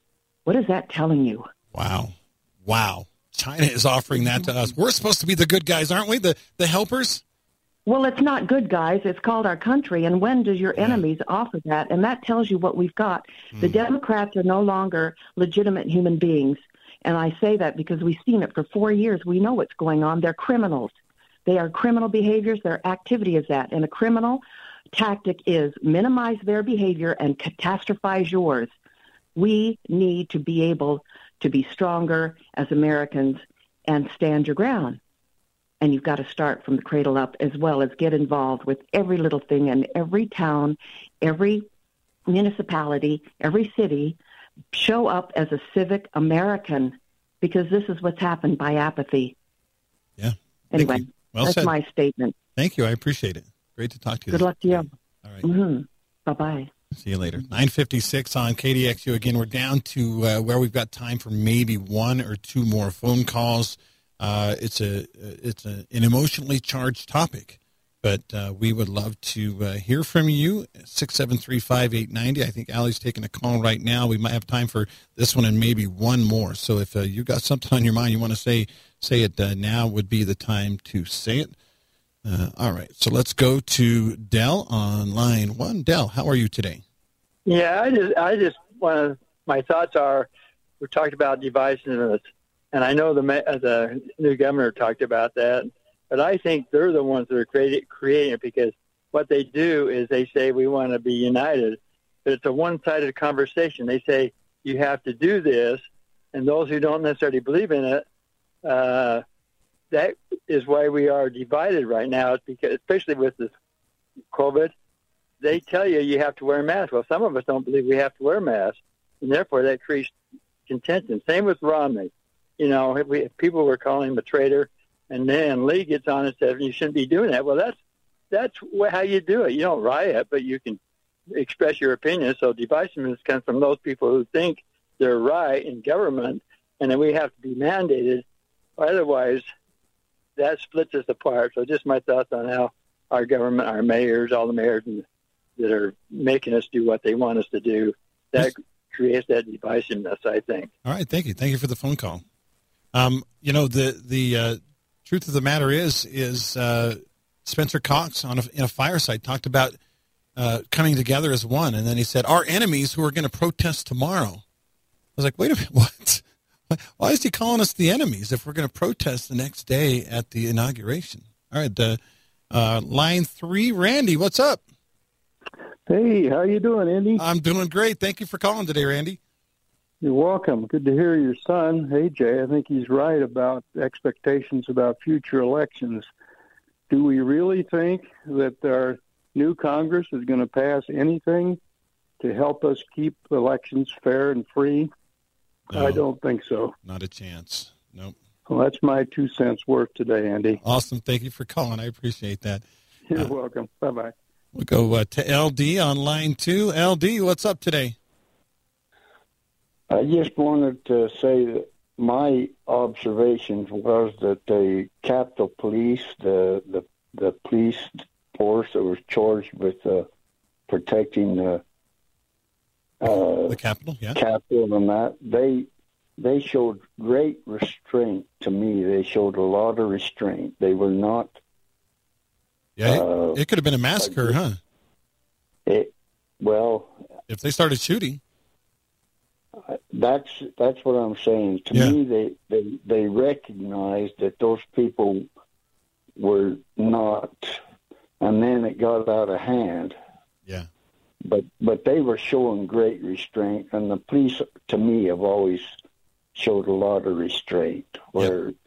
What is that telling you? Wow. Wow. China is offering that to us. We're supposed to be the good guys, aren't we? The the helpers? Well, it's not good, guys. It's called our country. And when does your enemies offer that? And that tells you what we've got. Mm. The hmm. Democrats are no longer legitimate human beings. And I say that because we've seen it for four years. We know what's going on. They're criminals. They are criminal behaviors. Their activity is that. And a criminal tactic is minimize their behavior and catastrophize yours. We need to be able to be stronger as Americans and stand your ground and you've got to start from the cradle up as well as get involved with every little thing in every town, every municipality, every city. Show up as a civic American because this is what's happened by apathy. Yeah. Anyway, well that's said. my statement. Thank you. I appreciate it. Great to talk to you. Good luck to you. All right. mm-hmm. Bye bye. See you later. 956 on KDXU. Again, we're down to uh, where we've got time for maybe one or two more phone calls. Uh, it's a it's a, an emotionally charged topic, but uh, we would love to uh, hear from you. Six seven three five eight ninety. I think Allie's taking a call right now. We might have time for this one and maybe one more. So if uh, you got something on your mind you want to say, say it uh, now. Would be the time to say it. Uh, all right. So let's go to Dell on line one. Dell, how are you today? Yeah, I just I just want. My thoughts are we talked about divisiveness and I know the the new governor talked about that, but I think they're the ones that are creating creating it because what they do is they say we want to be united, but it's a one-sided conversation. They say you have to do this, and those who don't necessarily believe in it, uh, that is why we are divided right now. Because especially with this COVID, they tell you you have to wear a mask. Well, some of us don't believe we have to wear masks, and therefore that creates contention. Same with Romney you know, if, we, if people were calling him a traitor, and then Lee gets on and says you shouldn't be doing that. Well, that's that's how you do it. You don't riot, but you can express your opinion. So divisiveness comes from those people who think they're right in government, and then we have to be mandated. Otherwise, that splits us apart. So just my thoughts on how our government, our mayors, all the mayors that are making us do what they want us to do, that creates that divisiveness, I think. All right. Thank you. Thank you for the phone call. Um, you know the the uh, truth of the matter is is uh, Spencer Cox on a, in a fireside talked about uh, coming together as one, and then he said our enemies who are going to protest tomorrow. I was like, wait a minute, what? Why is he calling us the enemies if we're going to protest the next day at the inauguration? All right, uh, Uh, line three, Randy, what's up? Hey, how you doing, Andy? I'm doing great. Thank you for calling today, Randy. You're welcome. Good to hear your son, AJ. I think he's right about expectations about future elections. Do we really think that our new Congress is going to pass anything to help us keep elections fair and free? No. I don't think so. Not a chance. Nope. Well, that's my two cents worth today, Andy. Awesome. Thank you for calling. I appreciate that. You're Uh, welcome. Bye bye. We'll go uh, to LD on line two. LD, what's up today? I just wanted to say that my observation was that the Capitol Police, the the, the police force that was charged with uh, protecting the uh, The Capitol, yeah. Capitol and that, they they showed great restraint to me. They showed a lot of restraint. They were not. Yeah, it, uh, it could have been a massacre, huh? It, well, If they started shooting. That's that's what I'm saying. To Yeah. me, they, they they recognized that those people were not, and then it got out of hand. Yeah. But but they were showing great restraint, and the police, to me, have always showed a lot of restraint. Where